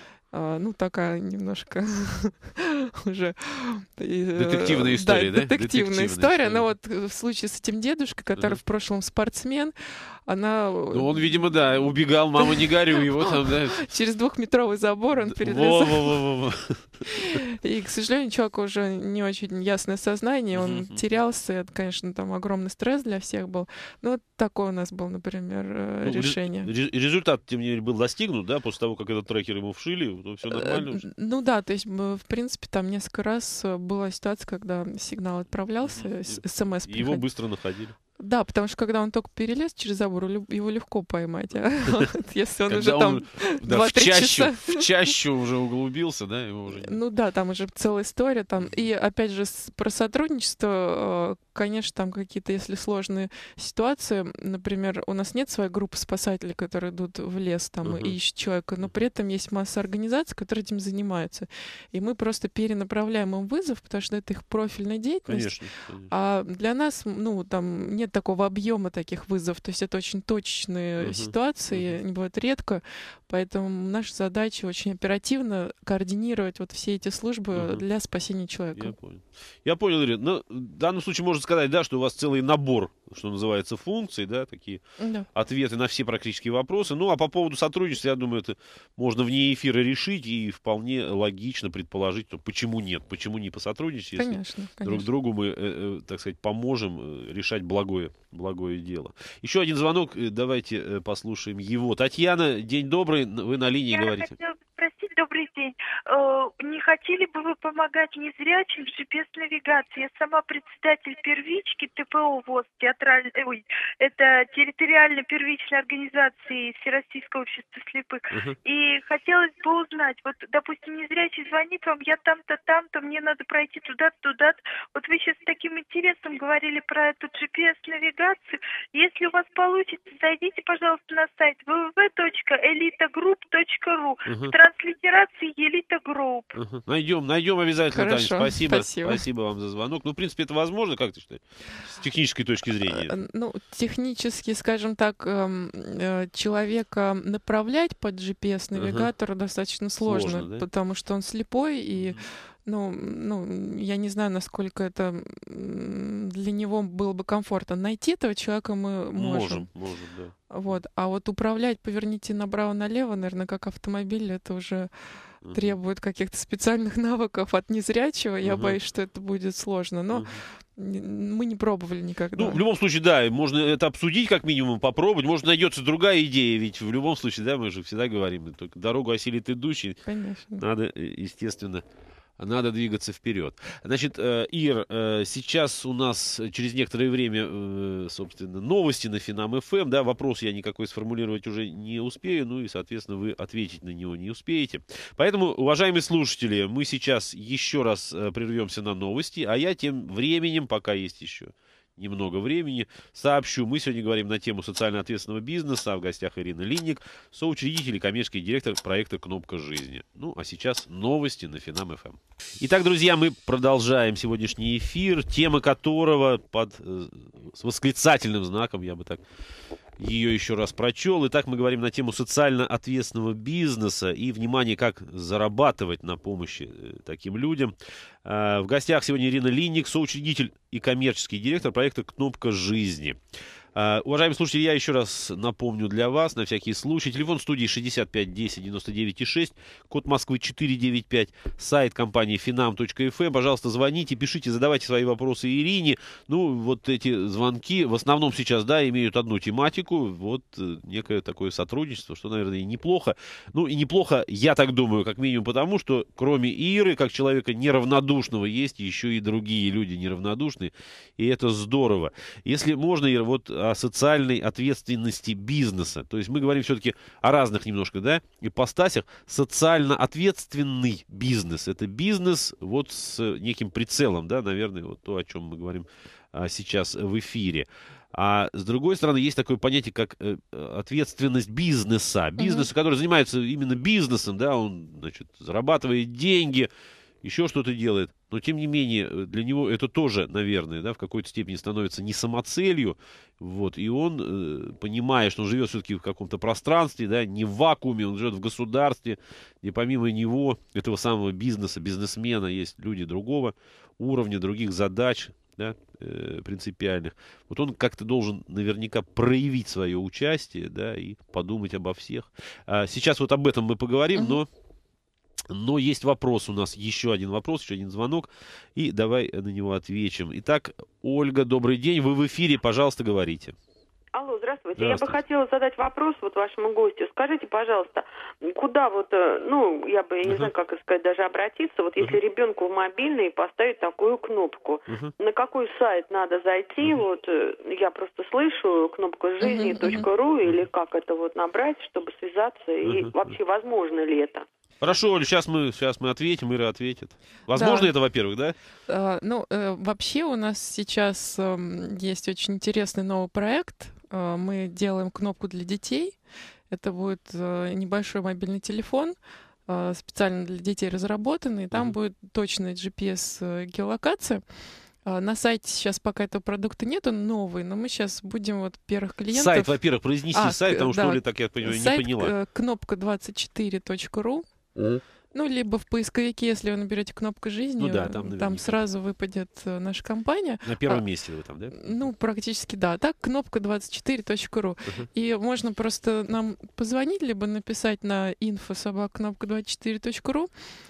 Uh, ну, такая немножко уже... Э, детективная история, да? да? Детективная, детективная история. история. Но вот в случае с этим дедушкой, который в прошлом спортсмен, она... Ну, он, видимо, да, убегал, мама, не горю, его там, да. Через двухметровый забор он перелезал. И, к сожалению, человек уже не очень ясное сознание, он терялся, это, конечно, там огромный стресс для всех был. Ну, вот такое у нас был, например, э, ну, решение. Результат, тем не менее, был достигнут, да, после того, как этот трекер ему вшили, то все нормально уже? Ну да, то есть, в принципе, там несколько раз э, была ситуация, когда сигнал отправлялся, смс Его быстро находили. Да, потому что когда он только перелез через забор, его легко поймать. А если он уже там 2-3 часа... В чащу уже углубился, да? Его уже... Ну да, там уже целая история. Там. И опять же, про сотрудничество, э, конечно, там какие-то, если сложные ситуации, например, у нас нет своей группы спасателей, которые идут в лес там и ищут человека, но при этом есть масса организаций, которые этим занимаются. И мы просто перенаправляем им вызов, потому что это их профильная деятельность. Конечно, конечно. А для нас, ну, там нет такого объема таких вызовов. То есть это очень точечные uh-huh. ситуации, uh-huh. они бывают редко. Поэтому наша задача очень оперативно координировать вот все эти службы uh-huh. для спасения человека. Я понял. Я понял, Ирина. Ну, в данном случае можно сказать, да, что у вас целый набор, что называется, функций, да, такие да. ответы на все практические вопросы. Ну, а по поводу сотрудничества, я думаю, это можно вне эфира решить и вполне логично предположить, что почему нет, почему не посотрудничать, если конечно, конечно. друг другу мы, э, э, так сказать, поможем э, решать благое, благое дело. Еще один звонок, давайте послушаем его. Татьяна, день добрый, вы на линии я говорите. Хотела спросить, добрый день. Э, не хотели бы вы помогать незрячим в GPS-навигации? Я сама председатель первички ТПО ВОЗ, театраль... ой, это территориально первичной организации Всероссийского общества слепых. Uh-huh. И хотелось бы узнать, вот, допустим, незрячий звонит вам, я там-то, там-то, мне надо пройти туда-то. Вот вы сейчас с таким интересом говорили про эту GPS-навигацию. Если у вас получится, зайдите, пожалуйста, на сайт www.elitagroup.ru. Uh-huh. В транслитерации Елита Групп. Uh-huh. Найдем, найдем обязательно, Хорошо, Таня. Спасибо, спасибо. Спасибо вам за звонок. Ну, в принципе, это возможно, как ты считаешь, с технической точки зрения? Э, ну, технически, скажем так, эм, э, человека направлять под GPS-навигатор uh-huh. достаточно сложно, сложно да? потому что он слепой и ну, ну, я не знаю, насколько это для него было бы комфортно. Найти этого человека мы можем. Можем, можем, да. Вот. А вот управлять, поверните направо-налево, наверное, как автомобиль, это уже uh-huh. требует каких-то специальных навыков от незрячего. Uh-huh. Я боюсь, что это будет сложно. Но uh-huh. мы не пробовали никогда. Ну, в любом случае, да, можно это обсудить, как минимум, попробовать. Может, найдется другая идея, ведь в любом случае, да, мы же всегда говорим, только дорогу осилит идущий. Конечно. Надо, э, естественно, надо двигаться вперед. Значит, э, Ир, э, сейчас у нас через некоторое время, э, собственно, новости на Финам ФМ, да, вопрос я никакой сформулировать уже не успею, ну и, соответственно, вы ответить на него не успеете. Поэтому, уважаемые слушатели, мы сейчас еще раз прервемся на новости, а я тем временем, пока есть еще немного времени. Сообщу, мы сегодня говорим на тему социально ответственного бизнеса. А в гостях Ирина Линник, соучредитель и коммерческий директор проекта «Кнопка жизни». Ну, а сейчас новости на Финам ФМ. Итак, друзья, мы продолжаем сегодняшний эфир, тема которого под э, с восклицательным знаком, я бы так ее еще раз прочел. Итак, мы говорим на тему социально ответственного бизнеса и, внимание, как зарабатывать на помощи э, таким людям. Э, в гостях сегодня Ирина Линник, соучредитель и коммерческий директор проекта «Кнопка жизни». Uh, уважаемые слушатели, я еще раз напомню для вас, на всякий случай, телефон студии 65 10 99 6, код Москвы 495, сайт компании finam.fm, пожалуйста, звоните, пишите, задавайте свои вопросы Ирине, ну, вот эти звонки в основном сейчас, да, имеют одну тематику, вот э, некое такое сотрудничество, что, наверное, и неплохо, ну, и неплохо, я так думаю, как минимум потому, что кроме Иры, как человека неравнодушного, есть еще и другие люди неравнодушные, и это здорово. Если можно, Ира, вот о социальной ответственности бизнеса. То есть мы говорим все-таки о разных немножко, да, ипостасях. Социально ответственный бизнес. Это бизнес вот с неким прицелом, да, наверное, вот то, о чем мы говорим а, сейчас в эфире. А с другой стороны, есть такое понятие, как э, ответственность бизнеса. Бизнеса, mm-hmm. который занимается именно бизнесом, да, он, значит, зарабатывает деньги, еще что-то делает. Но, тем не менее, э, для него это тоже, наверное, да, в какой-то степени становится не самоцелью. Вот, и он, э, понимая, что он живет все-таки в каком-то пространстве, да, не в вакууме, он живет в государстве, где помимо него, этого самого бизнеса, бизнесмена, есть люди другого уровня, других задач, да, э, принципиальных, вот он как-то должен наверняка проявить свое участие, да, и подумать обо всех. А сейчас вот об этом мы поговорим, но но есть вопрос у нас, еще один вопрос, еще один звонок, и давай на него ответим. Итак, Ольга, добрый день, вы в эфире, пожалуйста, говорите. Алло, здравствуйте. здравствуйте. Я бы хотела задать вопрос вот вашему гостю. Скажите, пожалуйста, куда вот, э, ну, я бы, я не uh-huh. знаю, как сказать, даже обратиться, вот uh-huh. если ребенку в мобильный поставить такую кнопку, uh-huh. на какой сайт надо зайти, uh-huh. вот, э, я просто слышу кнопку жизни.ру uh-huh. или как это вот набрать, чтобы связаться, uh-huh. и вообще возможно ли это? Хорошо, Оля, сейчас мы, сейчас мы ответим, Ира ответит. Возможно да. это, во-первых, да? А, ну, э, вообще у нас сейчас э, есть очень интересный новый проект. Э, мы делаем кнопку для детей. Это будет небольшой мобильный телефон, специально для детей разработанный. Там mm-hmm. будет точная GPS-геолокация. На сайте сейчас пока этого продукта нету, новый, но мы сейчас будем вот первых клиентов... Сайт, во-первых, произнеси а, сайт, потому да, что Оля так, я понимаю, сайт, не поняла. кнопка 24.ru. Mm. Ну, либо в поисковике, если вы наберете кнопку жизни, ну, да, там, там сразу выпадет э, наша компания. На первом а, месте вы там, да? Ну, практически да. Так, кнопка 24.ru. Uh-huh. И можно просто нам позвонить, либо написать на info собака кнопка 24.ru